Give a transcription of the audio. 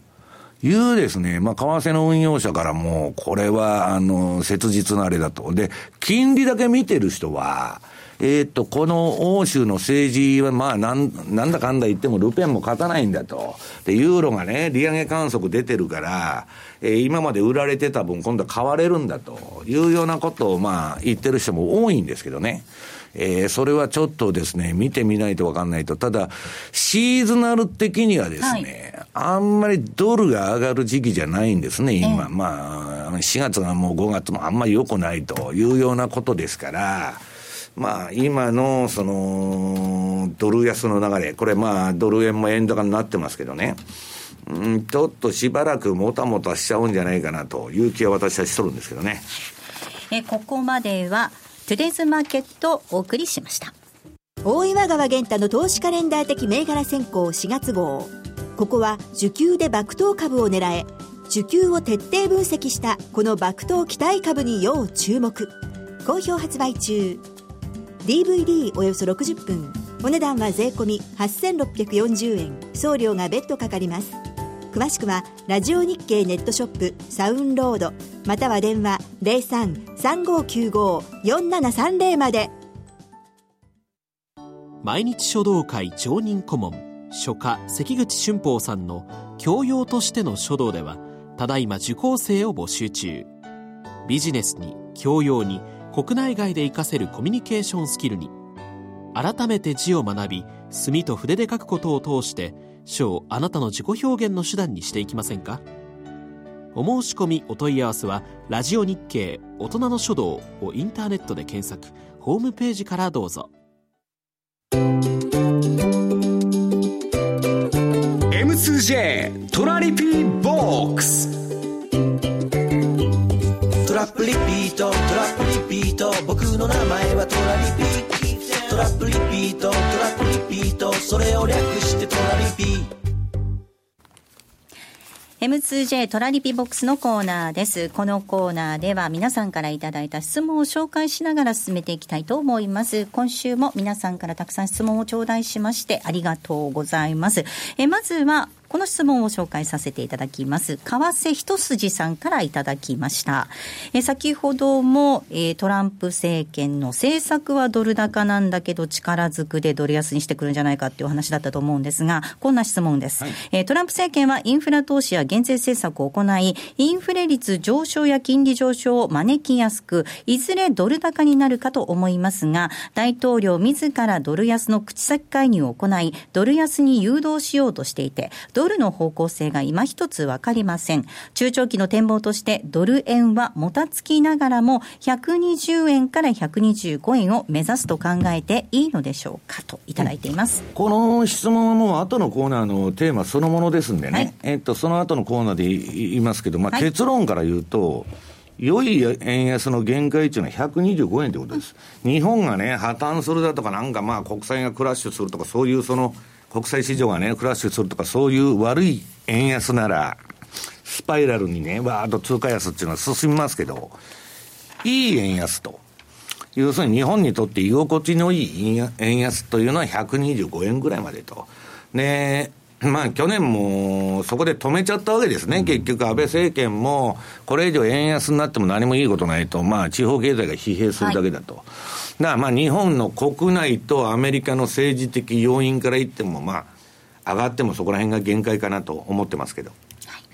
いうですね、まあ、為替の運用者からも、これは、あの、切実なあれだと。で、金利だけ見てる人は、えっ、と、この欧州の政治は、まあ、なん、なんだかんだ言ってもルペンも勝たないんだと。で、ユーロがね、利上げ観測出てるから、えー、今まで売られてた分、今度は買われるんだというようなことを、まあ、言ってる人も多いんですけどね。えー、それはちょっとですね、見てみないとわかんないと。ただ、シーズナル的にはですね、はい、あんまりドルが上がる時期じゃないんですね、今。まあ、4月がもう5月もあんまり良くないというようなことですから、まあ、今の、その、ドル安の流れ、これまあ、ドル円も円高になってますけどね。うん、ちょっとしばらくもたもたしちゃうんじゃないかなという気は私はしとるんですけどね。えここまではトゥデイズマーケットをお送りしました。大岩川源太の投資カレンダー的銘柄選考4月号。ここは受給で爆投株を狙え受給を徹底分析したこの爆投期待株に要注目。好評発売中。DVD およそ60分。お値段は税込8640円。送料が別途かかります。詳しくはラジオ日経ネットショップサウンロードまたは電話0335954730まで。毎日書道会常任顧問書家関口俊宝さんの教養としての書道ではただいま受講生を募集中。ビジネスに教養に国内外で活かせるコミュニケーションスキルに改めて字を学び墨と筆で書くことを通して書をあなたの自己表現の手段にしていきませんか？お申し込みお問い合わせはラジオ日経大人の書道をインターネットで検索。ホームページからどうぞ。M2J トラリピーボックス。トラップリピートトラップリピート。僕の名前はトラリピトトラップリピートトラップリピートそれを略してトラリピ M2J トラリピボックスのコーナーです。このコーナーでは皆さんからいただいた質問を紹介しながら進めていきたいと思います。今週も皆さんからたくさん質問を頂戴しましてありがとうございます。えまずはこの質問を紹介させていただきます。為替一筋さんからいただきました。え先ほども、えトランプ政権の政策はドル高なんだけど力ずくでドル安にしてくるんじゃないかっていう話だったと思うんですが、こんな質問です。はい、えトランプ政権はインフラ投資や減税政策を行い、インフレ率上昇や金利上昇を招きやすく、いずれドル高になるかと思いますが、大統領自らドル安の口先介入を行い、ドル安に誘導しようとしていて、ドルの方向性が今一つわかりません。中長期の展望として、ドル円はもたつきながらも、120円から125円を目指すと考えていいのでしょうかといただいています。この質問はもう後のコーナーのテーマそのものですんでね、はい、えっと、その後のコーナーで言いますけど、まあ、結論から言うと、はい良い円安の限界値のは125円ということです。日本がね、破綻するだとか、なんかまあ国債がクラッシュするとか、そういうその国際市場がね、クラッシュするとか、そういう悪い円安なら、スパイラルにね、わーっと通貨安っていうのは進みますけど、いい円安と。要するに日本にとって居心地のいい円安というのは125円ぐらいまでと。で、まあ去年もそこで止めちゃったわけですね、結局、安倍政権も、これ以上円安になっても何もいいことないと、まあ地方経済が疲弊するだけだと。はいだまあ日本の国内とアメリカの政治的要因から言っても、まあ、上がってもそこら辺が限界かなと思ってますけど。